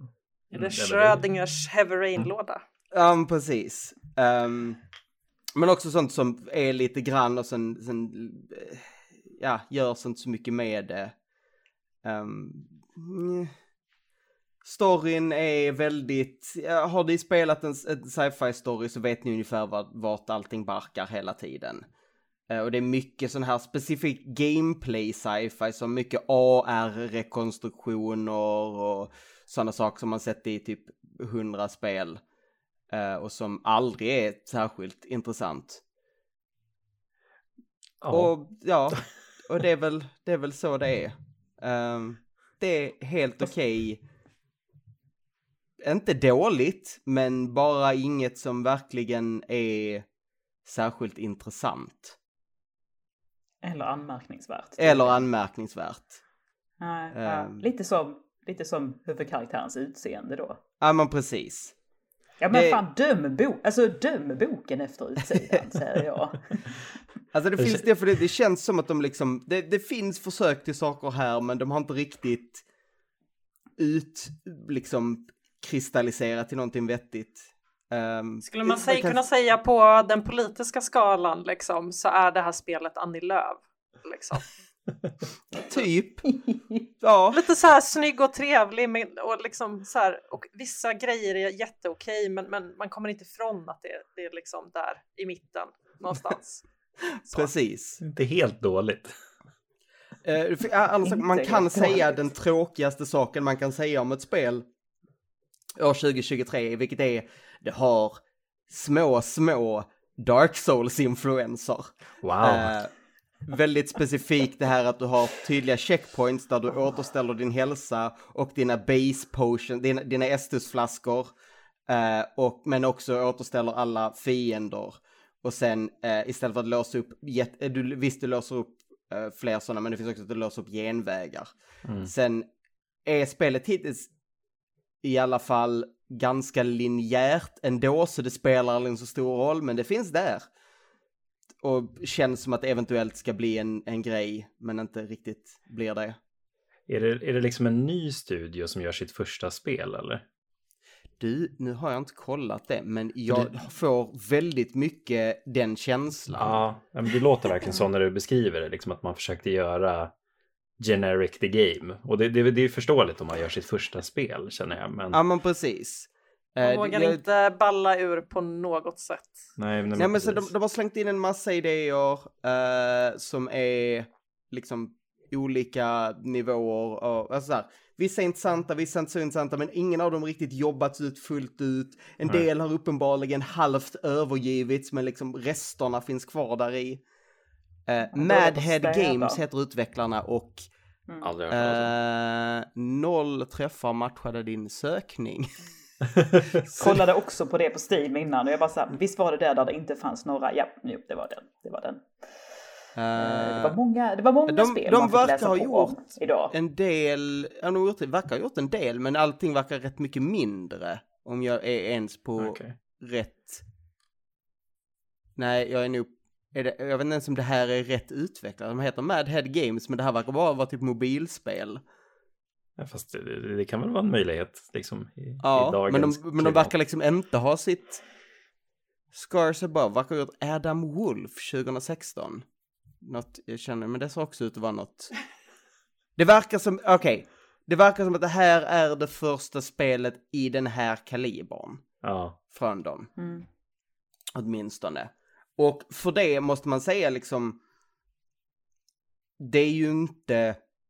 Är det Schrödingers Heavy Rain-låda? Ja, um, precis. Um, men också sånt som är lite grann och sen, sen eh, ja, görs inte så mycket med det. Um, storyn är väldigt, har ni spelat en, en sci-fi story så vet ni ungefär vart, vart allting barkar hela tiden. Uh, och det är mycket sån här specifik gameplay sci-fi som mycket AR-rekonstruktioner och sådana saker som man sett i typ hundra spel. Uh, och som aldrig är särskilt intressant. Oh. Och ja, och det är väl, det är väl så det är. Um, det är helt okej. Okay. Inte dåligt, men bara inget som verkligen är särskilt intressant. Eller anmärkningsvärt. Eller anmärkningsvärt. Nej, um, lite som, lite som huvudkaraktärens utseende då. Ja men precis. Ja men det... fan döm, bo alltså, döm boken efter utsidan säger jag. Alltså det finns det, för det, det känns som att de liksom, det, det finns försök till saker här men de har inte riktigt ut, liksom kristalliserat till någonting vettigt. Um, Skulle man säga, kan... kunna säga på den politiska skalan liksom så är det här spelet Annie Lööf. Liksom. typ. Ja. Lite så här snygg och trevlig med, och liksom så här, och vissa grejer är jätteokej men, men man kommer inte ifrån att det, det är liksom där i mitten någonstans. Precis. Inte helt dåligt. Uh, alltså, man kan säga den tråkigaste saken man kan säga om ett spel år 2023, vilket är det har små, små Dark Souls-influenser. Wow. Väldigt specifikt det här att du har tydliga checkpoints där du återställer din hälsa och dina base potion, dina, dina Estus-flaskor. Uh, och, men också återställer alla fiender. Och sen uh, istället för att låsa upp, du, visst du låser upp uh, fler sådana, men det finns också att du låser upp genvägar. Mm. Sen är spelet hittills i alla fall ganska linjärt ändå, så det spelar aldrig så stor roll, men det finns där och känns som att det eventuellt ska bli en, en grej, men inte riktigt blir det. Är, det. är det liksom en ny studio som gör sitt första spel eller? Du, nu har jag inte kollat det, men jag det... får väldigt mycket den känslan. Ja, men det låter verkligen så när du beskriver det, liksom att man försökte göra generic the game. Och det, det, det är förståeligt om man gör sitt första spel, känner jag. Men... Ja, men precis. De eh, vågar jag... inte balla ur på något sätt. Nej, men, Nej, men så de, de, har slängt in en massa idéer uh, som är liksom olika nivåer och alltså här, Vissa är intressanta, vissa är inte så intressanta, men ingen av dem riktigt jobbats ut fullt ut. En Nej. del har uppenbarligen halvt övergivits, men liksom resterna finns kvar där i. Uh, Madhead Games heter utvecklarna och mm. uh, noll träffar matchade din sökning. Kollade också på det på Steam innan och jag bara såhär, visst var det där där det inte fanns några, ja, nu, det var den, det var den. Uh, det var många, det var många de, spel de man fick läsa ha på gjort om idag. en del, ja, de gjort, verkar ha gjort en del, men allting verkar rätt mycket mindre. Om jag är ens på okay. rätt... Nej, jag är nog är det, jag vet inte ens om det här är rätt utvecklat. De heter Mad Head Games, men det här verkar bara vara typ mobilspel. Ja, fast det, det, kan väl vara en möjlighet liksom i, ja, i dagens men de, men de verkar liksom inte ha sitt Scars Above verkar ha gjort Adam Wolf 2016. Något, jag känner, men det ser också ut att vara något. Det verkar som, okej, okay. det verkar som att det här är det första spelet i den här kalibern. Ja. Från dem. Mm. Åtminstone. Och för det måste man säga liksom, det är ju inte,